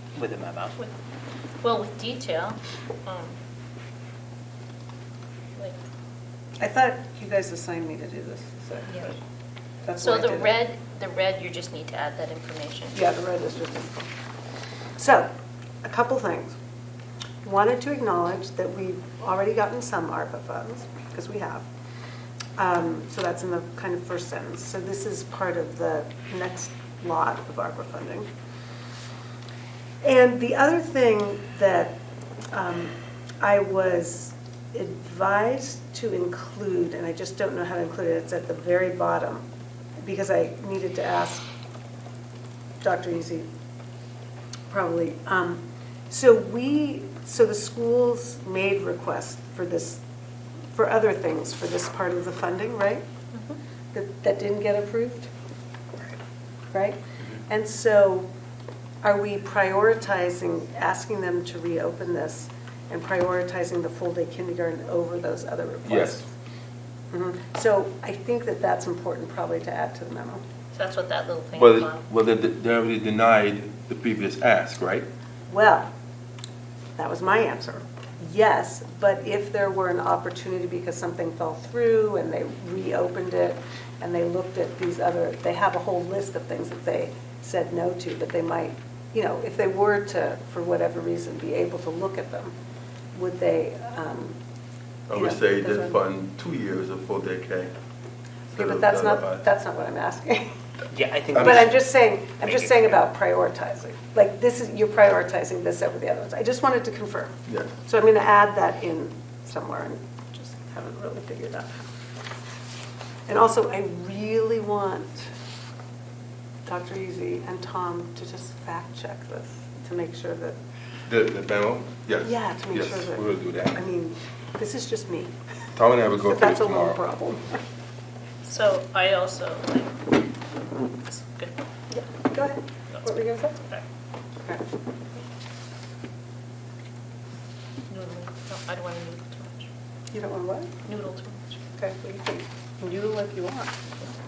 with, With a memo? with, well, with detail, um, like, I thought you guys assigned me to do this, so yeah. that's why So I did the it. red, the red, you just need to add that information. Yeah, the red is just info. So, a couple things. Wanted to acknowledge that we've already gotten some ARPA funds, because we have. Um, So that's in the kind of first sentence. So this is part of the next lot of ARPA funding. And the other thing that um, I was advised to include, and I just don't know how to include it, it's at the very bottom, because I needed to ask Dr. Easy, probably. Um, So we, so the schools made requests for this, for other things, for this part of the funding, right? That, that didn't get approved, right? And so are we prioritizing, asking them to reopen this and prioritizing the full-day kindergarten over those other requests? Yes. Yes. So I think that that's important probably to add to the memo. So that's what that little thing is Well, about. well, they, they already denied the previous ask, right? Well, that was my answer. Yes, but if there were an opportunity because something fell through and they reopened it and they looked at these other, they have a whole list of things that they said no to, but they might, you know, if they were to, for whatever reason, be able to look at them, would they? um, I you would know, say they that's what- fund two years of full day K. Okay, but that's not, that's not what I'm asking. Yeah, I think. But I'm just saying, I'm Make it just saying clear. about prioritizing. Like, this is, you're prioritizing this over the other ones. I just wanted to confirm. Yes. So I'm going to add that in somewhere and just haven't really figured out. And also, I really want Dr. Easy and Tom to just fact check this to make sure that, The, the memo, yes. yeah, to make sure that. Yes, we will do I that. mean, this is just me. Tom and I will go through But it That's a little tomorrow. problem. So I also, like, it's a good. Yeah, Go ahead. What were you going to say? Okay. Okay. Noodling. No, I don't want to noodle too much. You don't want what? Noodle too much. Okay, well, you can noodle if you want.